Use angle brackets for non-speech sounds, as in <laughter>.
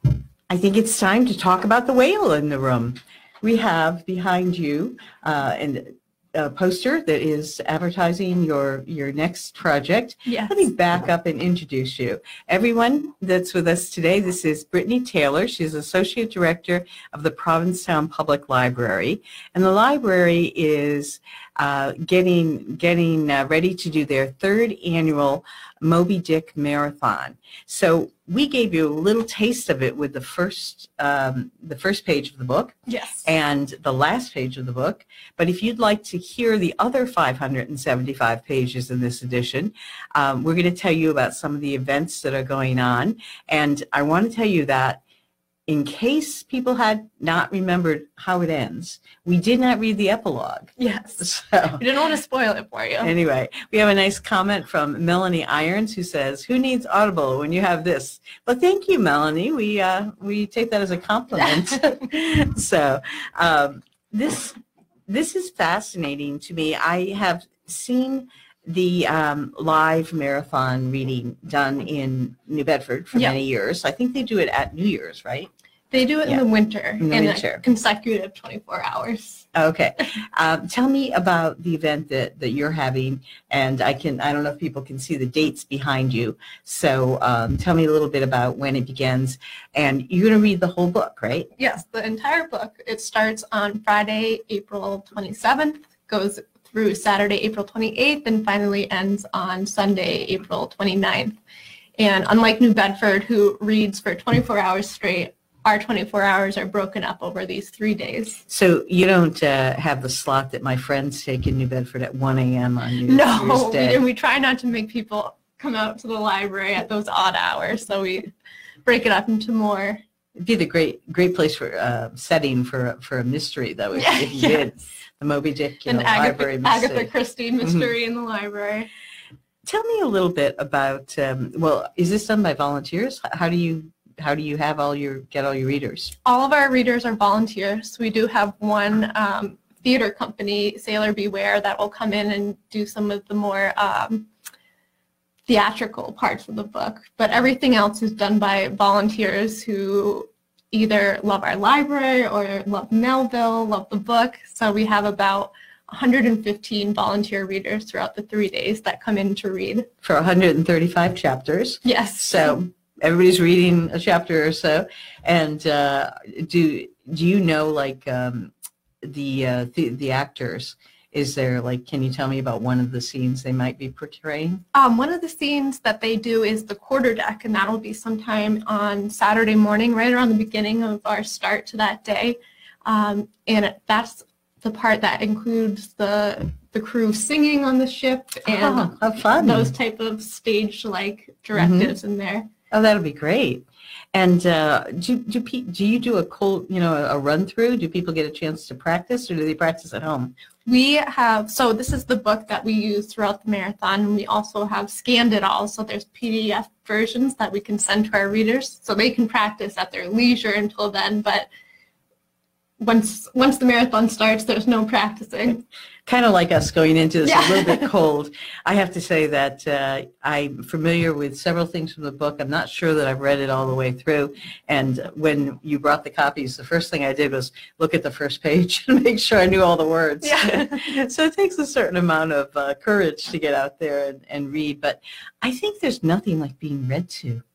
I think it's time to talk about the whale in the room. We have behind you uh, and a poster that is advertising your your next project. Yes. Let me back up and introduce you. Everyone that's with us today, this is Brittany Taylor. She's Associate Director of the Provincetown Public Library. And the library is uh, getting getting uh, ready to do their third annual Moby Dick Marathon. So we gave you a little taste of it with the first um, the first page of the book yes. and the last page of the book. But if you'd like to hear the other 575 pages in this edition, um, we're going to tell you about some of the events that are going on. And I want to tell you that in case people had not remembered how it ends, we did not read the epilogue. Yes. <laughs> So <laughs> We didn't want to spoil it for you. anyway, we have a nice comment from Melanie Irons who says, "Who needs Audible when you have this?" Well, thank you, Melanie. We uh, we take that as a compliment. <laughs> so um, this this is fascinating to me. I have seen the um, live marathon reading done in New Bedford for Yeah. many years. I think they do it at New Year's, right? They do it Yeah. in the winter In the in winter. consecutive 24 hours. Okay. Um, tell me about the event that, that you're having, and I can I don't know if people can see the dates behind you. So um, tell me a little bit about when it begins, and you're going to read the whole book, right? Yes, the entire book. It starts on Friday, April 27th, goes through Saturday, April 28th, and finally ends on Sunday, April 29th. And unlike New Bedford, who reads for 24 hours straight, our 24 hours are broken up over these three days. So you don't uh, have the slot that my friends take in New Bedford at 1 a.m. on New No, Year's we, Day. we try not to make people come out to the library at those odd hours, so we break it up into more. It'd be the great great place for uh, setting for for a mystery, though. If, if you did <laughs> the Moby Dick, you An know, library Agatha, mystery. Agatha Christie mystery in the library. Tell me a little bit about. Um, well, is this done by volunteers? How do you how do you have all your get all your readers? all of our readers are volunteers. We do have one um, theater company, Sailor Beware, that will come in and do some of the more um, theatrical parts of the book. But everything else is done by volunteers who either love our library or love Melville, love the book. So we have about 115 volunteer readers throughout the three days that come in to read. for 135 chapters. Yes. So everybody's reading a chapter or so. And uh, do do you know like um, the, uh, the the actors? Is there like can you tell me about one of the scenes they might be portraying? Um, one of the scenes that they do is the quarter deck, and that'll be sometime on Saturday morning, right around the beginning of our start to that day. Um, and that's the part that includes the the crew singing on the ship and oh, those type of stage-like directives in there. Oh, that'll be great. And uh, do do do you do a cold you know a run through? Do people get a chance to practice, or do they practice at home? We have so this is the book that we use throughout the marathon. We also have scanned it all, so there's PDF versions that we can send to our readers, so they can practice at their leisure until then. But once once the marathon starts, there's no practicing. kind of like us going into this Yeah. a little bit <laughs> cold. I have to say that uh, I'm familiar with several things from the book. I'm not sure that I've read it all the way through. And when you brought the copies, the first thing I did was look at the first page <laughs> and make sure I knew all the words. Yeah. <laughs> so it takes a certain amount of uh, courage to get out there and, and read. But I think there's nothing like being read to.